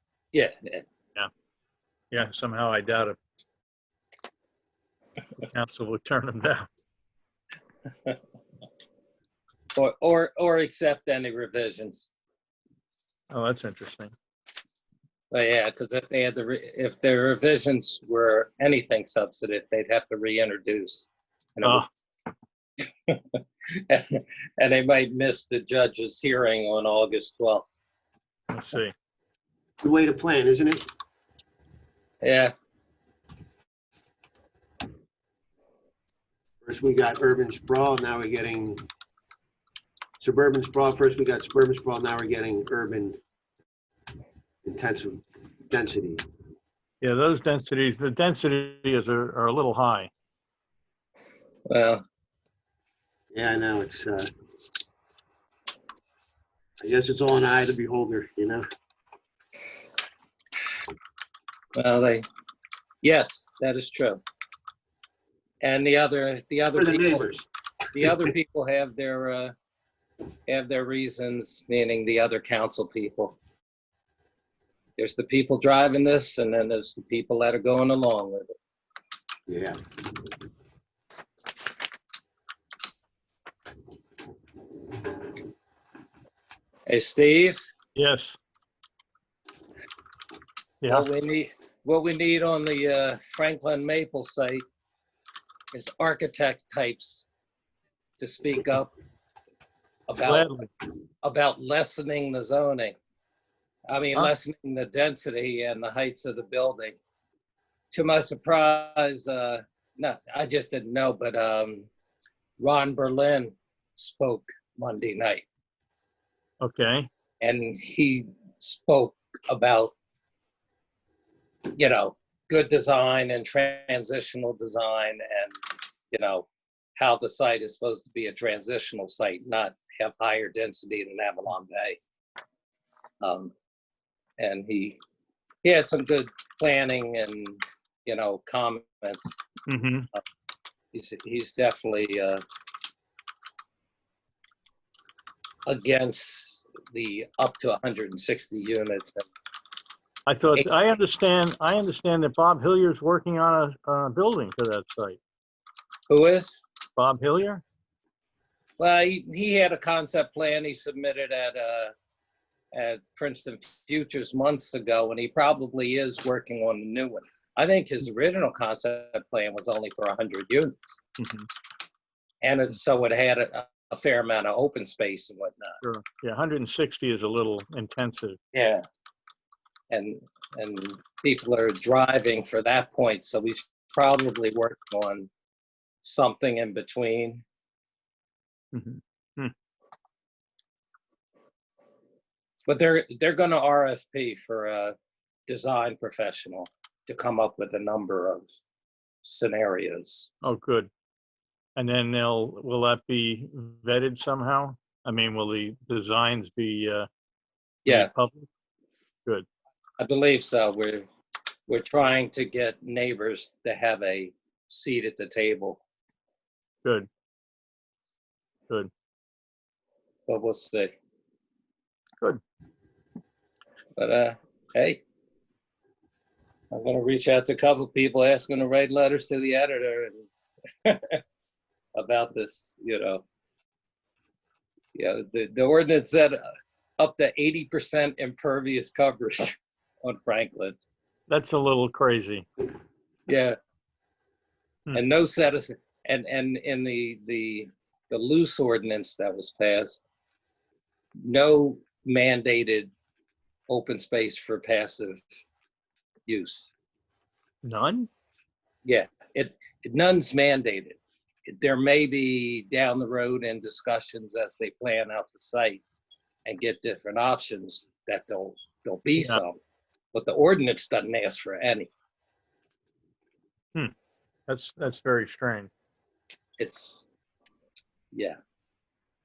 Yeah, yeah. Yeah, somehow I doubt it. The Council would turn them down. or, or, or accept any revisions. Oh, that's interesting. But Oh, yeah, because if they had the, re- if their revisions were anything substantive, they'd have to reintroduce. And it Oh, would- And they might miss the judge's hearing on August 12th. let's see. It's the way to plan, isn't it? Yeah, First, we got urban sprawl, now we're getting suburban sprawl. First, we got suburban sprawl, now we're getting urban intensive density. Yeah, those densities, the densities are, are a little high. well, Yeah, I know, it's, uh, I guess it's all an eye of the beholder, you know? well, they, yes, that is true. And the other, the other For the people, neighbors. the other people have their, uh, have their reasons, meaning the other council people. There's the people driving this and then there's the people that are going along with it. Yeah. Hey, Steve, Yes. Yeah, what we need, what we need on the uh, Franklin Maple site is architect types to speak up about, gladly. about lessening the zoning. I mean, Huh? lessening the density and the heights of the building. To my surprise, uh, no, I just didn't know, but um, Ron Berlin spoke Monday night. Okay, and he spoke about you know good design and transitional design and you know how the site is supposed to be a transitional site not have higher density than avalon bay um, and he he had some good planning and you know comments hmm he's he's definitely uh, against the up to 160 units. I thought, I understand, I understand that Bob Hillier's working on a, on a building for that site. Who is? Bob Hillier? Well, he, he had a concept plan he submitted at uh, at Princeton Futures months ago, and he probably is working on the new one. I think his original concept plan was only for 100 units, Mhm, and it, so it had a, a fair amount of open space and whatnot. Sure. Yeah, 160 is a little intensive. Yeah. And, and people are driving for that point, so he's probably working on something in between. Mhm. But they're, they're gonna RFP for a design professional to come up with a number of scenarios. Oh, good. And then they'll, will that be vetted somehow? I mean, will the designs be, uh, made Yeah, public? I believe so. We're, we're trying to get neighbors to have a seat at the table, Good. but we'll see. Good. But, uh, hey, I'm gonna reach out to a couple people, ask them to write letters to the editor and about this, you know. Yeah, the, the ordinance said uh, up to eighty percent impervious coverage on Franklin, That's a little crazy. yeah. Hmm. And no citizen, and, and in the, the, the loose ordinance that was passed, no mandated open space for passive use. None? Yeah, it, none's mandated. There may be down the road in discussions as they plan out the site and get different options that there'll, there'll be Yeah. some. But the ordinance doesn't ask for any. That's, that's very strange. It's, yeah.